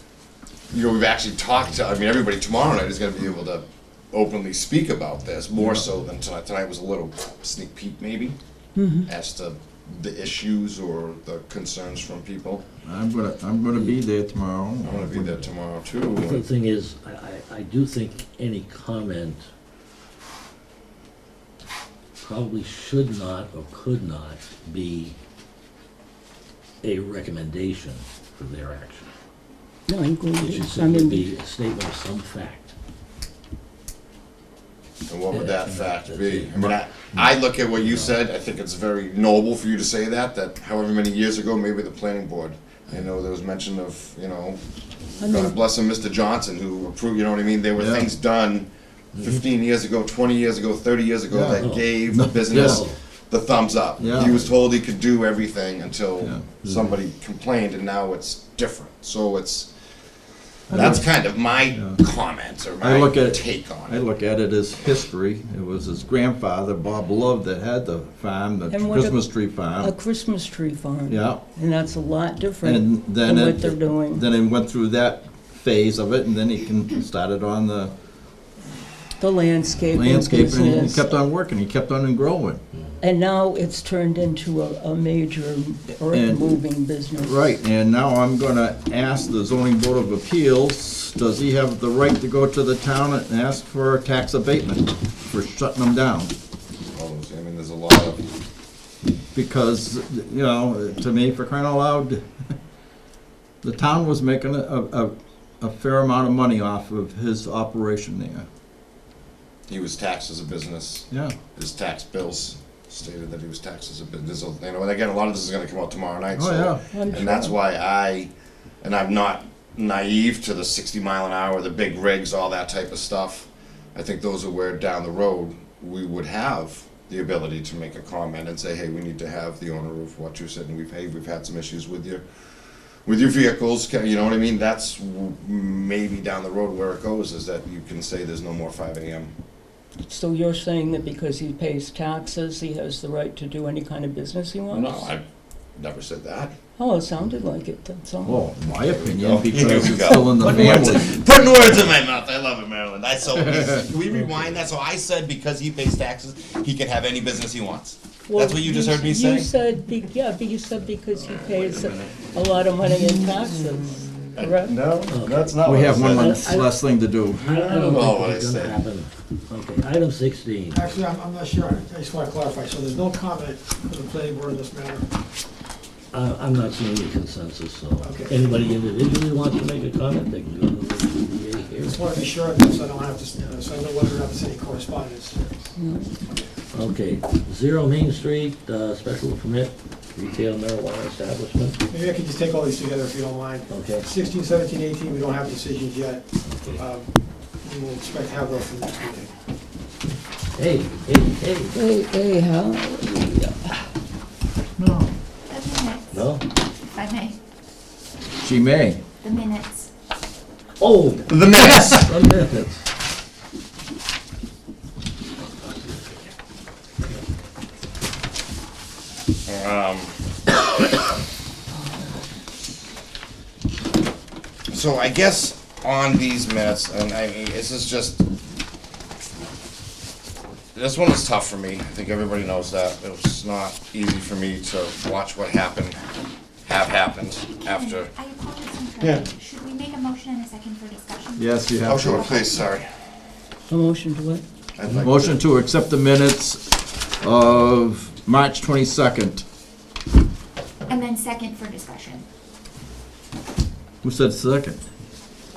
you know, we've actually talked to, I mean, everybody tomorrow night is going to be able to openly speak about this, more so than tonight. Tonight was a little sneak peek maybe as to the issues or the concerns from people. I'm gonna, I'm gonna be there tomorrow. I'm going to be there tomorrow too. The and- thing is, I, I, I do think any comment probably should not or could not be a recommendation for their action. No, I'm going It should to, I simply mean, be a statement of some fact. And what would that fact be? I mean, I, I look at what you said, I think it's very noble for you to say that, that however many years ago, maybe the planning board, I know there was mention of, you know, I God mean, bless him, Mr. Johnson, who approved, you know what I mean? There were Yeah. Mm-hmm. things done fifteen years ago, twenty years ago, thirty years ago Yeah. that gave the business No. the thumbs up. Yeah. He was told he could do everything Yeah. Mm-hmm. until somebody complained and now it's different. So it's, that's kind of my comment or I my look at, take on I it. look at it as history. It was his grandfather, Bob Love, that had the farm, the And what a- Christmas tree a farm. Christmas tree farm. Um, Yeah, And that's a lot and different then than what it, they're doing. then it went through that phase of it, and then he can, started on the The landscaping landscaping, and he business. kept on working, he kept on growing. And now it's turned into a, a major earth And- moving business. Right, and now I'm gonna ask the zoning board of appeals, does he have the right to go to the town and ask for a tax abatement for shutting them down? All those- I mean, there's a lot of. because, you know, to me, for crying out loud, the town was making a, a, a fair amount of money off of his operation there. He was taxed as a business. Yeah, Oh, His tax bills stated that he was taxed as a business. You know, and again, a lot of this is going to come out tomorrow night. Oh, so, yeah. I'm and that's sure. why I, and I'm not naive to the 60 mile an hour, the big rigs, all that type of stuff. I think those are where down the road we would have the ability to make a comment and say, hey, we need to have the owner of what you said, and we've hey, we've had some issues with your with your vehicles. Can, you know what I mean? That's w- maybe down the road where it goes is that you can say there's no more 5 a.m. So you're saying that because he pays taxes, he has the right to do any kind of business he wants? No, I never said that. Oh, it sounded like it, that's all. well, my go. opinion, Oh, Here we because it's go. still in the Putting words in- family. Putting words in my mouth. I love it, Maryland. I so can we rewind that? So I said because he pays taxes, he can have any business he wants. That's what you just heard me You say. said, be- yeah, but you said because he pays a a lot of money in taxes, correct? Uh, No, that's not. We have one I- less, I- less thing to do. I, I don't Oh, think I it's see. gonna happen. Okay, item sixteen. Actually, I'm, I'm not sure, I just want to clarify, so there's no comment from the planning board in this matter? I, I'm not seeing any consensus, so Okay. anybody individually wants to make a comment, they can go to the ZBA here. Just want to be sure of this, so I don't have to, so I know whether or not there's any correspondence. Okay, Zero Main Street, uh, special permit, retail marijuana establishment, Maybe I could just take all these together if you don't mind. okay? 16, 17, 18, we don't have decisions yet. Um, We will expect to have those for the next meeting. Hey, hey, hey, Hey, hey, how? No. The minutes, no? if I may, She may. the minutes. Oh, The minutes. the minutes. Um, so I guess on these minutes, and I mean, this is just. This one was tough for me. I think everybody knows that. It was not easy for me to watch what happened, have happened after. I apologize for Yeah. interrupting. Should we make a motion and a second for discussion? Yes, you Oh, have. sure, please, sorry. A motion to what? I'd like Motion to accept the minutes of March twenty-second. And then second for discussion. Who said second?